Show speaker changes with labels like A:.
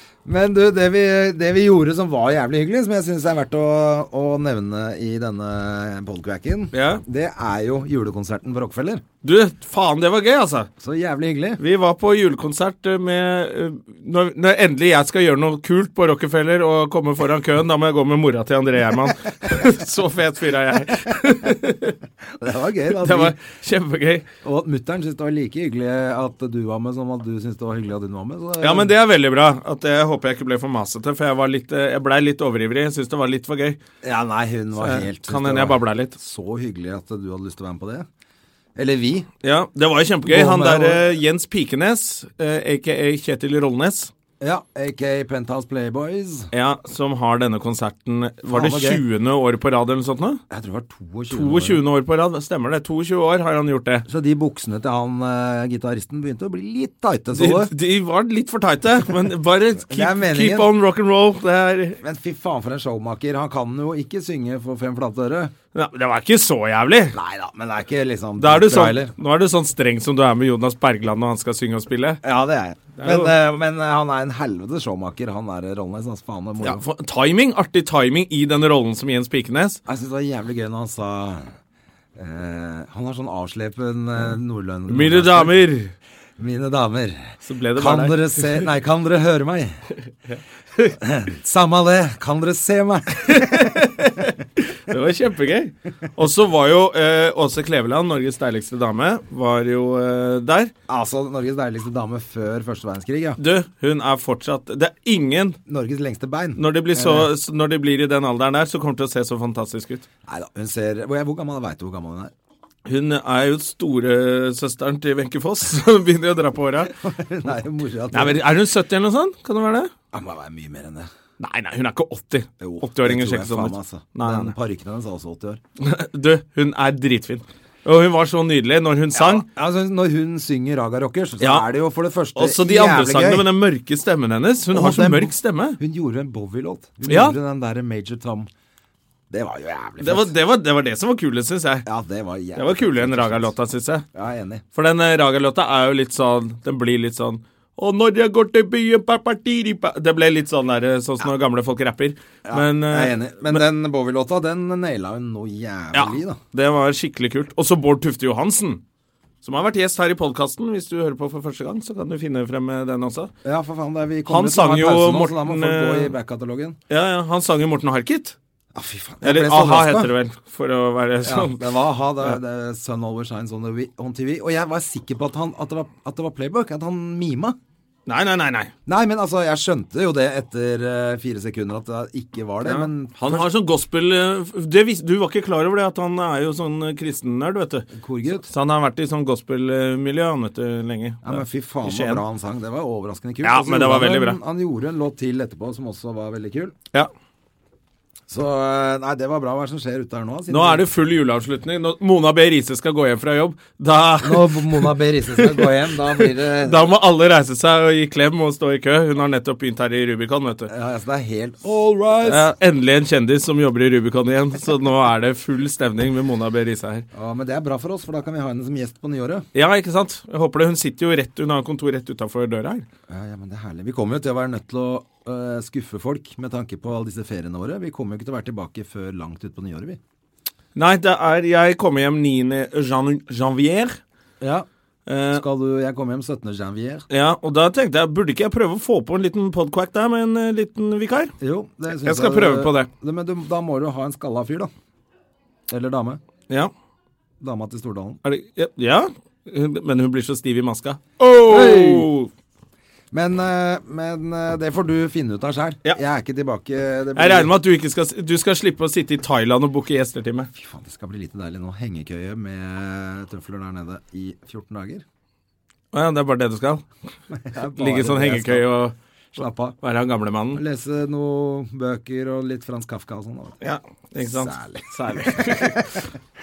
A: Men du, det vi, det vi gjorde som var jævlig hyggelig, som jeg syns er verdt å, å nevne i denne podquacken,
B: Ja.
A: det er jo julekonserten på Rockefeller.
B: Du, faen, det var gøy, altså.
A: Så jævlig hyggelig.
B: Vi var på julekonsert eh, med eh, når, når endelig jeg skal gjøre noe kult på Rockefeller og komme foran køen, da må jeg gå med mora til André Gjerman. Så fet fyr er jeg.
A: Det var gøy. da.
B: Det var kjempegøy.
A: Og at mutter'n syntes det var like hyggelig at du var med, som at du syntes det var hyggelig at hun var med. Så,
B: Ja, men det er veldig bra. At Jeg håper jeg ikke ble for masete, for jeg, var litt, eh, jeg blei litt overivrig. Jeg syns det var litt for gøy.
A: Ja, nei, hun var
B: Eh,
A: helt
B: Kan hende jeg babla litt.
A: Så hyggelig at du hadde lyst til å være med på det. Eller vi.
B: Ja, det var jo
A: Gå
B: kjempegøy. Han
A: med,
B: der eh, Jens Pikenes, eh, aka Kjetil Rollnes,
A: Ja, AK Penthouse Playboys.
B: Ja, som har denne konserten Var det
A: Faen, så gøy.
B: 20. år på rad eller noe sånt nå?
A: Jeg tror det var 22. år.
B: 22. år på rad, stemmer det. 22 år har han gjort det.
A: Så de buksene til han eh, gitaristen begynte å bli litt tighte,
B: De,
A: så du.
B: de var litt for tighte, men bare
A: er
B: keep,
A: meningen.
B: keep on rock and roll. Det, er,
A: Men fy faen for en showmaker. Han kan jo ikke synge for fem flate øre.
B: Ja, det var ikke så jævlig.
A: Nei da, men det er ikke liksom
B: Da er du sånn,
A: trailer.
B: nå er du sånn streng som du er med Jonas Bergland når han skal synge og spille.
A: Ja, det er jeg.
B: er
A: Men,
B: jo-
A: eh, men eh, han er en helvetes showmaker, han der Rollnes. Altså, faen, det er moro.
B: Ja, for, timing, Artig timing i den rollen som Jens Pikenes.
A: Jeg syns det var jævlig gøy når han sa eh, Han har sånn avslepen eh, nordlønn...
B: Mine damer!
A: Mine damer.
B: Så ble det
A: Kan
B: bare
A: dere
B: der.
A: se Nei, kan dere høre meg? Samme det, kan dere se meg?
B: Det var kjempegøy. Og så var jo eh, Åse Kleveland, Norges deiligste dame, var jo eh, der.
A: Altså, Norges deiligste dame før første verdenskrig, ja.
B: Du, hun er fortsatt Det er ingen
A: Norges lengste bein.
B: når de, blir så, s- når de blir i den alderen der, så kommer det til å se så fantastisk ut.
A: Nei da, hun ser Hvor, hvor gammel veit du hvor gammel hun er?
B: Hun er jo storesøsteren til Wenche Foss, som begynner å dra på åra.
A: Hun er jo mora til
B: Nei, men Er hun 70 eller noe sånt? Kan det være det?
A: Han må være mye mer enn det.
B: Nei, nei, hun er ikke 80.
A: Jo, det tror
B: 80-åringen
A: jeg
B: ser ikke sånn
A: faen,
B: ut.
A: altså.
B: Nei, nei,
A: Den parykken hennes er også 80 år.
B: nei. Du, hun er dritfin. Og hun var så nydelig når hun sang.
A: Altså, når hun synger Raga Rockers, så
B: Ja.
A: er det jo for det første
B: Også de andre
A: jævlig
B: sangene
A: gøy.
B: med den mørke stemmen hennes. Hun
A: Og
B: har så
A: den-
B: mørk stemme.
A: Hun gjorde en Bowie-låt. Hun
B: Ja.
A: gjorde den der Major Tom. Det var jo jævlig
B: Det var det, var, det, var det som var kulest, syns jeg.
A: Ja, det var jævlig
B: Det var kulere enn
A: fett.
B: Raga-låta, syns jeg.
A: Ja, jeg er enig.
B: For den eh, Raga-låta er jo litt sånn Den blir litt sånn og når jeg går til byen pa, pa, tiri, pa. Det ble litt sånn der, eh, sånn som når gamle folk rapper. Men, eh,
A: Jeg er enig. Men, den Bowie-låta, den naila hun noe jævlig,
B: ja,
A: da.
B: det var skikkelig kult. Og så Bård Tufte Johansen, som har vært gjest her i podkasten. Hvis du hører på for første gang, så kan du finne frem eh, den også.
A: Ja, for faen, det er vi
B: Han
A: kommer til å ha
B: sang
A: en
B: jo
A: pause nå, så da må
B: Morten,
A: folk gå
B: eh,
A: i back-katalogen.
B: Ja, ja, Han sang jo Morten Harket.
A: Ah, fy faen.
B: Eller a-ha heter det vel, for å være
A: Ja,
B: sånn.
A: det var aha, det, det Sun Always Shines on, the, wi- on TV. Og jeg var sikker på at, han, at, det var, at det var playbook, at han mima.
B: Nei, nei, nei. nei.
A: Nei, men altså, jeg skjønte jo det etter eh, fire sekunder at det ikke var det, men
B: Han har sånn gospel eh, det vis, Du var ikke klar over det, at han er jo sånn eh, kristennerd, vet du.
A: korgutt
B: Så han har vært i sånn gospelmiljø, han, vet du, lenge.
A: ja, men fy faen
B: I
A: så
B: Skien.
A: bra han sang. Det var overraskende kult.
B: Ja,
A: Og så
B: men det
A: gjorde
B: var
A: han
B: veldig
A: en-
B: bra.
A: Han gjorde en låt til etterpå som også var veldig kul.
B: Ja.
A: Så eh, nei, det var bra. Hva er det som skjer ute her nå? siden-
B: Nå er det full juleavslutning. Når Mona B. Riise skal gå hjem fra jobb, da,
A: Når Mona B. Riise skal gå hjem, da blir det
B: da må alle reise seg og gi klem og stå i kø. Hun har nettopp begynt her i Rubicon, vet du.
A: ja, altså, Det er helt all right.
B: Ja, endelig en kjendis som jobber i Rubicon igjen, så nå er det full stemning med Mona B. Riise her.
A: Ja, men det er bra for oss, for da kan vi ha henne som gjest på nyåret.
B: Ja, ikke sant? Jeg håper det. Hun sitter jo rett, hun har kontor rett utafor døra her.
A: Ja, ja, men det er herlig. Vi kommer jo til å være nødt til å øh, skuffe folk med tanke på alle disse feriene våre. Vi kommer jo ikke til å være tilbake før langt utpå nyåret, vi.
B: Nei, det er Jeg kommer hjem 9. Jan janvier.
A: Ja.
B: Eh,
A: Skal du Jeg kommer hjem 17. janvier.
B: ja, og da tenkte jeg, burde ikke jeg prøve å få på en liten podquack der med en eh, liten vikar?
A: Jo, det syns
B: Jeg skal prøve på det.
A: Men du, da må du ha en skalla fyr, da. Eller dame.
B: Ja.
A: Dama til Stordalen.
B: Er det, ja, ja. Hun- Men hun blir så stiv i maska.
A: Hei! Men, øh, men øh, det får du finne ut av sjæl.
B: Ja.
A: Jeg er ikke tilbake det
B: Jeg regner med at du ikke skal, du skal slippe å sitte i Thailand og booke gjester til meg.
A: Fy faen, det skal bli lite deilig nå. Hengekøye med tøfler der nede i 14 dager.
B: Å ja, det er bare det du skal?
A: Det er bare
B: Ligge i sånn
A: det jeg skal.
B: hengekøye og
A: Slapp av.
B: være han gamlemannen?
A: Lese noen bøker og litt Frans Kafka og sånn. da, vet
B: Ja, ikke sant?
A: Særlig.
B: Særlig.